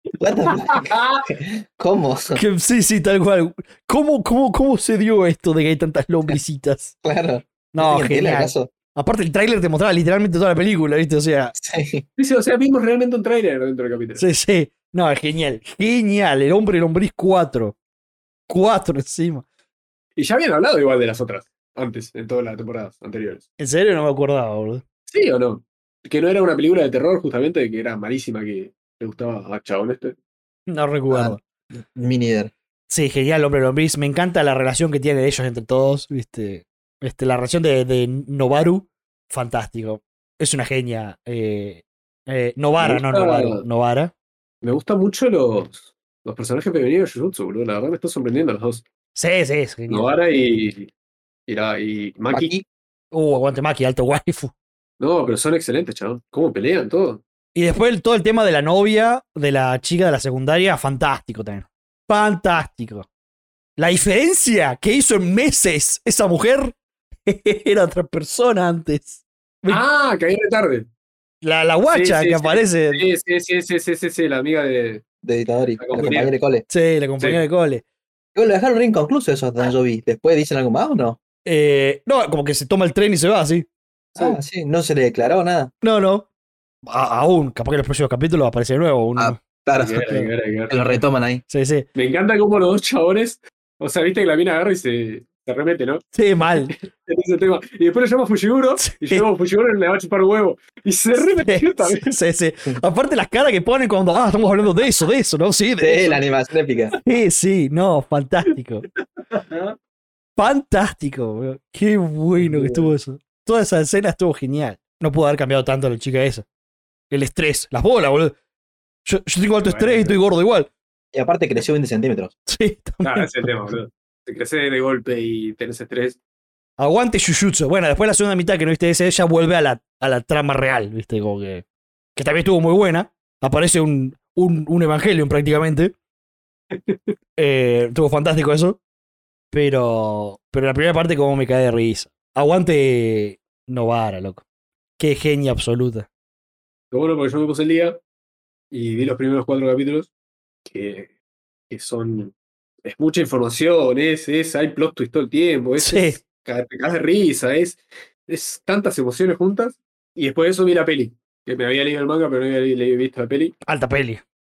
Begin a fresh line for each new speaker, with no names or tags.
What the fuck? ¿Cómo?
que- sí, sí, tal cual. ¿Cómo, cómo, ¿Cómo se dio esto de que hay tantas lombricitas?
Claro.
No,
¿Tienen tela,
genial.
acaso?
Aparte, el tráiler te mostraba literalmente toda la película, ¿viste? O sea,
Sí.
Dice, o sea, vimos realmente un trailer dentro del capítulo.
Sí, sí. No, es genial. Genial. El hombre lombriz 4. 4 encima.
Y ya habían hablado igual de las otras antes, en todas las temporadas anteriores.
En serio no me acordaba, boludo.
¿Sí o no? Que no era una película de terror, justamente, que era malísima, que le gustaba a Chabón este.
No recuerdo.
Mi líder.
Sí, genial, el hombre lombriz. Me encanta la relación que tienen ellos entre todos, ¿viste? Este, la relación de, de Novaru, fantástico. Es una genia. Eh, eh, Novara, no
Me gusta-
Novaru. Novara.
Me gustan mucho los, los personajes femeninos de Jujutsu, boludo. La verdad me está sorprendiendo los dos.
Sí, sí, es genial.
Novara y, y, la- y Maki.
Aquí,
Uh, aguante Maki, alto waifu.
No, pero son excelentes, chabón. ¿Cómo pelean todo?
Y después el- todo el tema de la novia, de la chica de la secundaria, fantástico también. Fantástico. La diferencia que hizo en meses esa mujer era otra persona antes. Me-
Ah, caí de tarde.
La, la guacha
Sí, sí,
que
sí.
aparece. Sí,
Sí, sí, sí, sí, sí, sí, sí, la amiga de.
de dictador y
La
la
compañera.
compañera de cole.
la compañera
Sí.
de cole.
Igual lo dejaron re inconcluso eso hasta donde yo vi. Después dicen algo más o no.
Eh, no, como que se toma el tren y se va, sí.
Ah, sí, no se le declaró nada.
No, no. A- aún, capaz que en los próximos capítulos aparece de nuevo. uno.
Ah. Claro.
Hay que ver, hay que ver, hay que ver.
Lo retoman ahí.
Sí, sí.
Me encanta cómo los dos chabones. O sea, viste que la mina agarra y se, se remete, ¿no?
Sí, mal.
En ese tema. Y después lo llama Fushiguro. Y yo llamo a Fushiguro y le va a chupar huevo. Y se remetió también.
Sí, sí. Aparte las caras que ponen cuando, ah, estamos hablando de eso, de eso, ¿no? Sí, de
Sí,
eso.
la animación épica.
Sí, sí, no, fantástico. Fantástico, bro. Qué bueno que estuvo eso. Toda esa escena estuvo genial. No pudo haber cambiado tanto a la chica esa. El estrés, las bolas, boludo. Yo, yo tengo alto
Bueno,
estrés y estoy gordo igual.
Y aparte creció 20 centímetros.
Sí, también.
Claro, ese es el tema, boludo. Te creces de golpe y tenés estrés.
Aguante Jujutsu. Bueno, después de la segunda mitad que no viste ese, ella vuelve a la, a la trama real, ¿viste? Como que. Que también estuvo muy buena. Aparece un, un, un Evangelion prácticamente. Eh, estuvo fantástico eso. Pero. Pero la primera parte, como me cae de risa. Aguante Novara, loco. Qué genia absoluta.
Lo bueno porque yo me puse el día y vi los primeros cuatro capítulos que, que son. Es mucha información, es, es, hay plot twist todo el tiempo, es,
Sí.
es- ca- te cagas de risa, es, es tantas emociones juntas. Y después de eso vi la peli, que me había leído el manga, pero no había le- le- visto la peli.
Alta peli.